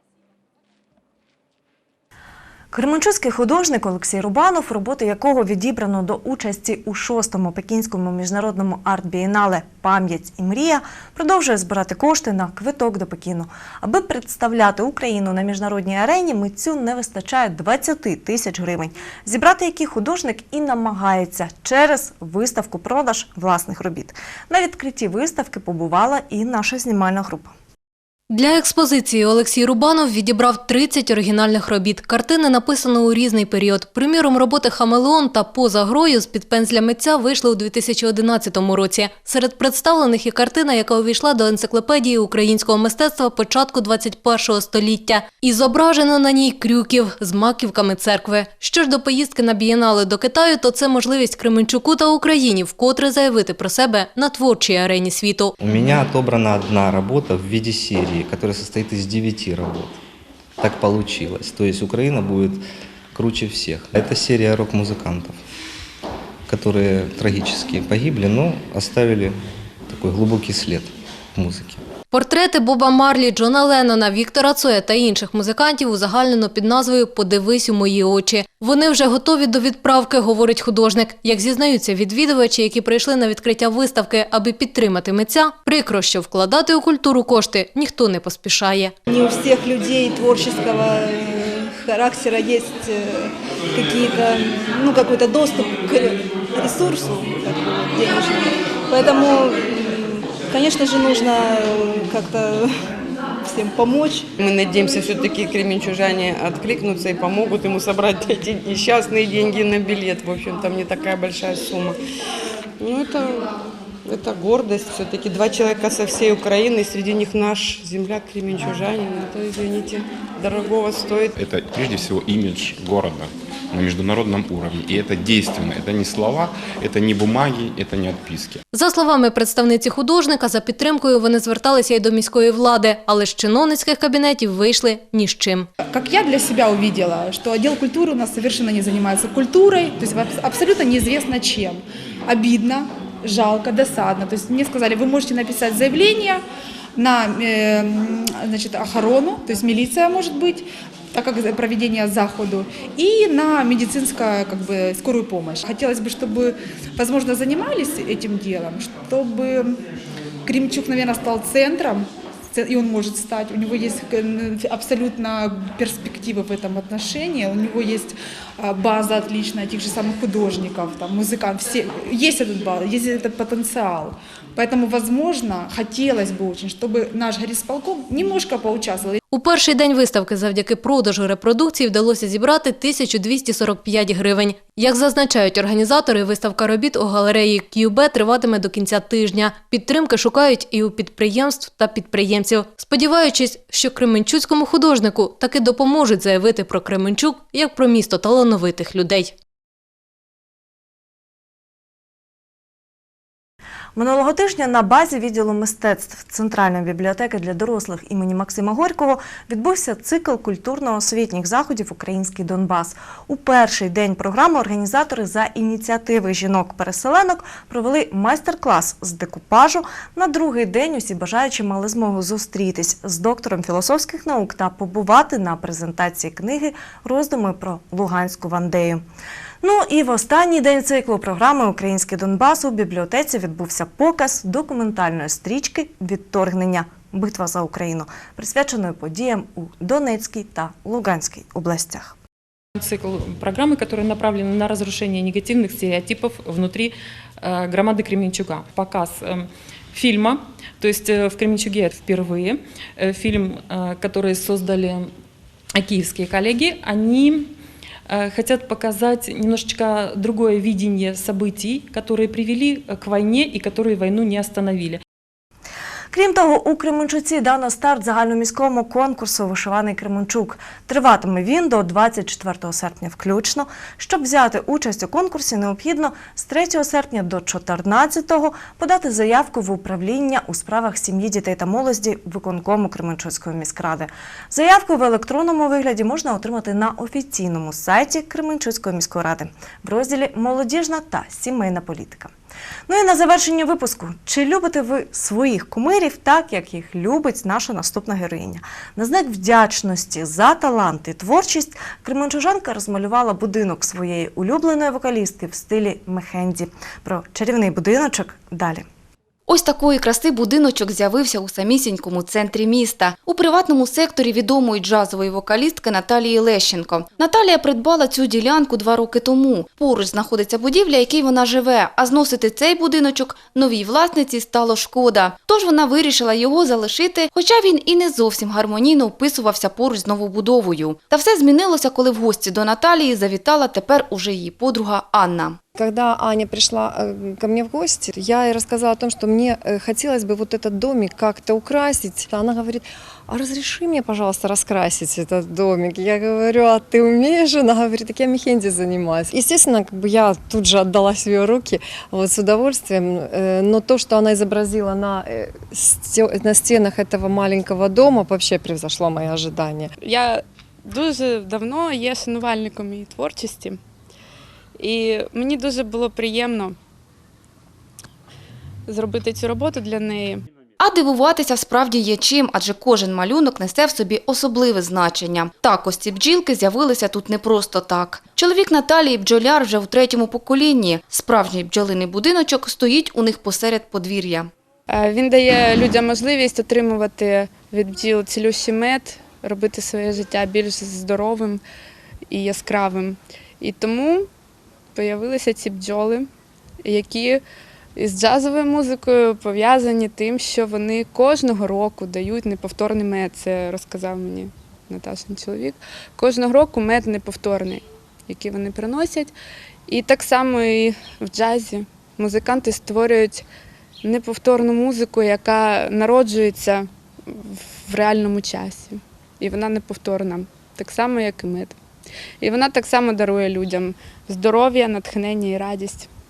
Кременчуцький художник Олексій Рубанов, роботи якого відібрано до участі у шостому пекінському міжнародному арт-бієнале Пам'ять і мрія, продовжує збирати кошти на квиток до Пекіну. Аби представляти Україну на міжнародній арені, митцю не вистачає 20 тисяч гривень, зібрати які художник і намагається через виставку продаж власних робіт. На відкритті виставки побувала і наша знімальна група. Для експозиції Олексій Рубанов відібрав 30 оригінальних робіт. Картини написано у різний період. Приміром, роботи «Хамелеон» та «Поза грою» з-під пензля митця вийшли у 2011 році. Серед представлених і картина, яка увійшла до енциклопедії українського мистецтва початку 21 століття. І зображено на ній крюків з маківками церкви. Що ж до поїздки на бієнале до Китаю, то це можливість Кременчуку та Україні вкотре заявити про себе на творчій арені світу. У меня отобрана одна работа в виде серии, которая состоит из девяти работ. Так получилось. То есть Украина будет круче всех. Это серия рок-музыкантов, которые трагически погибли, но оставили такой глубокий след в музыке. Портрети Боба Марлі, Джона Леннона, Віктора Цоя та інших музикантів узагальнено під назвою Подивись у мої очі. Вони вже готові до відправки, говорить художник. Як зізнаються відвідувачі, які прийшли на відкриття виставки, аби підтримати митця, прикро, що вкладати у культуру кошти ніхто не поспішає. Не у всіх людей творчого е, характера є е, какие-то, ну, какой-то доступ к ресурсу, Поэтому Конечно же, нужно э, как-то всем помочь. Мы надеемся, все-таки кременчужане откликнутся и помогут ему собрать эти несчастные деньги на билет. В общем, там не такая большая сумма. Ну, это это гордость. Все-таки два человека со всей Украины, среди них наш земляк Кременчужанин. Ну, это, извините, дорогого стоит. Это прежде всего имидж города на міжнародному уровні. І це дійсно это не слова, це не бумаги, это не отписки. За словами представниці художника, за підтримкою вони зверталися і до міської влади, але з чиновницьких кабінетів вийшли ні з чим. Як я для себе побачила, що відділ культури у нас совершенно не займається культурою, тобто абсолютно неізвісно чим. Обідно, жалко, досадно. То есть мне сказали, вы можете написать заявление на э, значит, охорону, то есть милиция может быть, так как проведение заходу, и на медицинскую как бы, скорую помощь. Хотелось бы, чтобы, возможно, занимались этим делом, чтобы Кремчук, наверное, стал центром и он может стать, у него есть э, абсолютно перспективы в этом отношении, у него есть база отличная тех же самых художников, там, музыкантов, все, есть этот, есть этот потенциал. Поэтому, возможно, хотелось бы очень, чтобы наш горисполком немножко поучаствовал. У перший день виставки завдяки продажу репродукції вдалося зібрати 1245 гривень. Як зазначають організатори, виставка робіт у галереї QB триватиме до кінця тижня. Підтримки шукають і у підприємств та підприємців, сподіваючись, що Кременчуцькому художнику таки допоможуть заявити про Кременчук як про місто талановитих людей. Минулого тижня на базі відділу мистецтв Центральної бібліотеки для дорослих імені Максима Горького відбувся цикл культурно-освітніх заходів Український Донбас. У перший день програми організатори за ініціативи жінок-переселенок провели майстер-клас з декупажу. На другий день усі бажаючі мали змогу зустрітись з доктором філософських наук та побувати на презентації книги Роздуми про Луганську Вандею. Ну і в останній день циклу програми Український Донбас у бібліотеці відбувся показ документальної стрічки Відторгнення Битва за Україну, присвяченої подіям у Донецькій та Луганській областях. Цикл программы, который направлен на розрушення негативних стереотипів внутри э, громади Кременчуга. Показ э, фильма, то э, в Кременчуге впервые фильм, который создали київські коллеги, они Э, хотят показать немножечко другое видение событий, которые привели э, к войне и которые войну не остановили. Крім того, у Кременчуці дано старт загальноміському конкурсу Вишиваний Кременчук. Триватиме він до 24 серпня включно. Щоб взяти участь у конкурсі, необхідно з 3 серпня до 14 подати заявку в управління у справах сім'ї, дітей та молоді виконкому Кременчуцької міськради. Заявку в електронному вигляді можна отримати на офіційному сайті Кременчуцької міської ради в розділі Молодіжна та сімейна політика. Ну і на завершення випуску. Чи любите ви своїх кумирів так, як їх любить наша наступна героїня? На знак вдячності за талант і творчість Кременчужанка розмалювала будинок своєї улюбленої вокалістки в стилі Мехенді. Про чарівний будиночок далі. Ось такої краси будиночок з'явився у самісінькому центрі міста. У приватному секторі відомої джазової вокалістки Наталії Лещенко. Наталія придбала цю ділянку два роки тому. Поруч знаходиться будівля, в якій вона живе, а зносити цей будиночок новій власниці стало шкода. Тож вона вирішила його залишити, хоча він і не зовсім гармонійно вписувався поруч з новобудовою. Та все змінилося, коли в гості до Наталії завітала тепер уже її подруга Анна. Когда Аня пришла э, ко мне в гости, я ей рассказала о том, что мне э, хотелось бы вот этот домик как-то украсить. Она говорит, а разреши мне, пожалуйста, раскрасить этот домик. Я говорю, а ты умеешь? Она говорит, так я мехенди занимаюсь. Естественно, как бы я тут же отдалась в ее руки вот, с удовольствием. Э, но то, что она изобразила на, на стенах этого маленького дома, вообще превзошло мои ожидания. Я дуже давно є шанувальником її творчості і мені дуже було приємно зробити цю роботу для неї. А дивуватися справді є чим, адже кожен малюнок несе в собі особливе значення. Так, ось ці бджілки з'явилися тут не просто так. Чоловік Наталії бджоляр вже в третьому поколінні. Справжній бджолиний будиночок стоїть у них посеред подвір'я. Е, Він дає людям можливість отримувати від бджіл цілющий мед, робити своє життя більш здоровим і яскравим. І тому з'явилися ці бджоли, які із джазовою музикою пов'язані тим, що вони кожного року дають неповторний мед. Це розказав мені Наташин чоловік. Кожного року мед неповторний, який вони приносять. І так само і в джазі музиканти створюють неповторну музику, яка народжується в реальному часі. І вона неповторна, так само, як і мед. І вона так само дарує людям здоров'я, натхнення і радість.